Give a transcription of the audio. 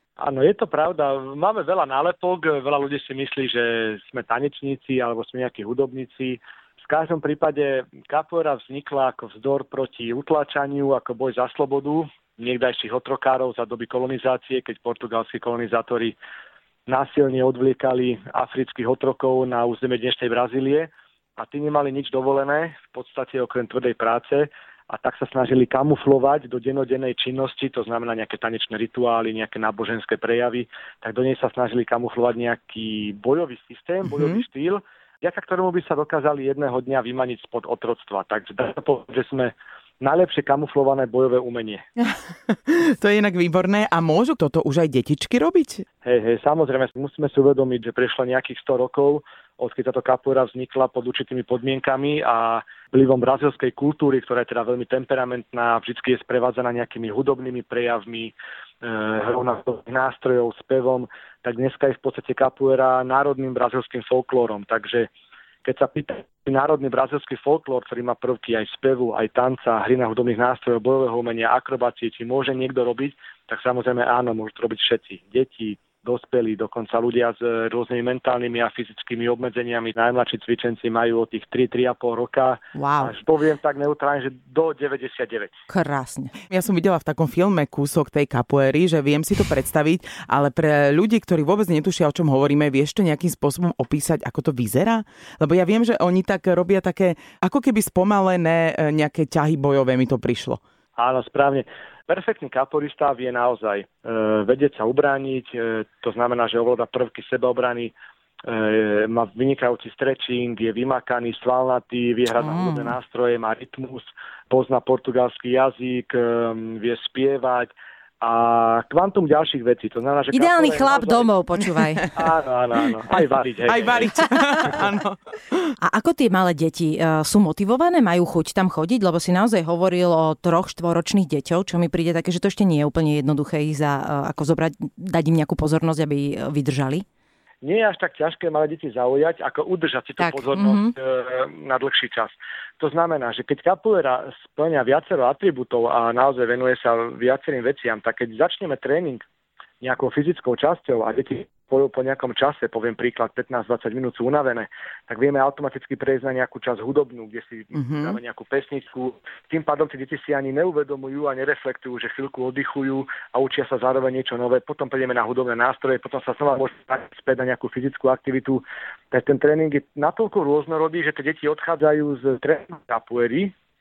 Áno, je to pravda. Máme veľa nálepok, veľa ľudí si myslí, že sme tanečníci alebo sme nejakí hudobníci. V každom prípade capoeira vznikla ako vzdor proti utlačaniu, ako boj za slobodu niekdajších otrokárov za doby kolonizácie, keď portugalskí kolonizátori násilne odvliekali afrických otrokov na územie dnešnej Brazílie a tí nemali nič dovolené, v podstate okrem tvrdej práce a tak sa snažili kamuflovať do denodennej činnosti, to znamená nejaké tanečné rituály, nejaké náboženské prejavy, tak do nej sa snažili kamuflovať nejaký bojový systém, mm-hmm. bojový štýl, vďaka ktorému by sa dokázali jedného dňa vymaniť spod otroctva. Takže dá sa povedať, že sme najlepšie kamuflované bojové umenie. to je inak výborné. A môžu toto už aj detičky robiť? Hej, hej, samozrejme, musíme si uvedomiť, že prešlo nejakých 100 rokov odkedy táto kapoeira vznikla pod určitými podmienkami a vplyvom brazilskej kultúry, ktorá je teda veľmi temperamentná, vždy je sprevádzaná nejakými hudobnými prejavmi, e, hrou nástrojov, spevom, tak dneska je v podstate kapoeira národným brazilským folklórom. Takže keď sa pýta národný brazilský folklór, ktorý má prvky aj spevu, aj tanca, hry na hudobných nástrojov, bojového umenia, akrobácie, či môže niekto robiť, tak samozrejme áno, môžu to robiť všetci. Deti, dospelí, dokonca ľudia s rôznymi mentálnymi a fyzickými obmedzeniami. Najmladší cvičenci majú od tých 3-3,5 roka. Wow. Až poviem tak neutrálne, že do 99. Krásne. Ja som videla v takom filme kúsok tej kapoery, že viem si to predstaviť, ale pre ľudí, ktorí vôbec netušia, o čom hovoríme, vieš to nejakým spôsobom opísať, ako to vyzerá? Lebo ja viem, že oni tak robia také, ako keby spomalené e, nejaké ťahy bojové mi to prišlo. Áno, správne. Perfektný kaporista vie naozaj e, vedieť sa ubrániť, e, to znamená, že ovláda prvky sebaobrany, e, má vynikajúci stretching, je vymakaný, svalnatý, vie hrať mm. na nástroje, má rytmus, pozná portugalský jazyk, e, vie spievať, a kvantum ďalších vecí. To znamená, že Ideálny chlap naozaj... domov, počúvaj. áno, áno, áno. Aj variť. Hej, Aj variť, áno. A ako tie malé deti uh, sú motivované? Majú chuť tam chodiť? Lebo si naozaj hovoril o troch, štvoročných deťov, čo mi príde také, že to ešte nie je úplne jednoduché ich za, uh, ako zobrať, dať im nejakú pozornosť, aby vydržali nie je až tak ťažké malé deti zaujať, ako udržať si tú tak, pozornosť mm-hmm. na dlhší čas. To znamená, že keď kapoeira splňa viacero atribútov a naozaj venuje sa viacerým veciam, tak keď začneme tréning nejakou fyzickou časťou a deti po, po nejakom čase, poviem príklad, 15-20 minút sú unavené, tak vieme automaticky prejsť na nejakú časť hudobnú, kde si mm-hmm. dáme nejakú pesničku. Tým pádom tie deti si ani neuvedomujú a nereflektujú, že chvíľku oddychujú a učia sa zároveň niečo nové. Potom prejdeme na hudobné nástroje, potom sa znova môžeme späť na nejakú fyzickú aktivitu. Tak ten tréning je natoľko rôznorodý, že tie deti odchádzajú z tréningu capoeiry,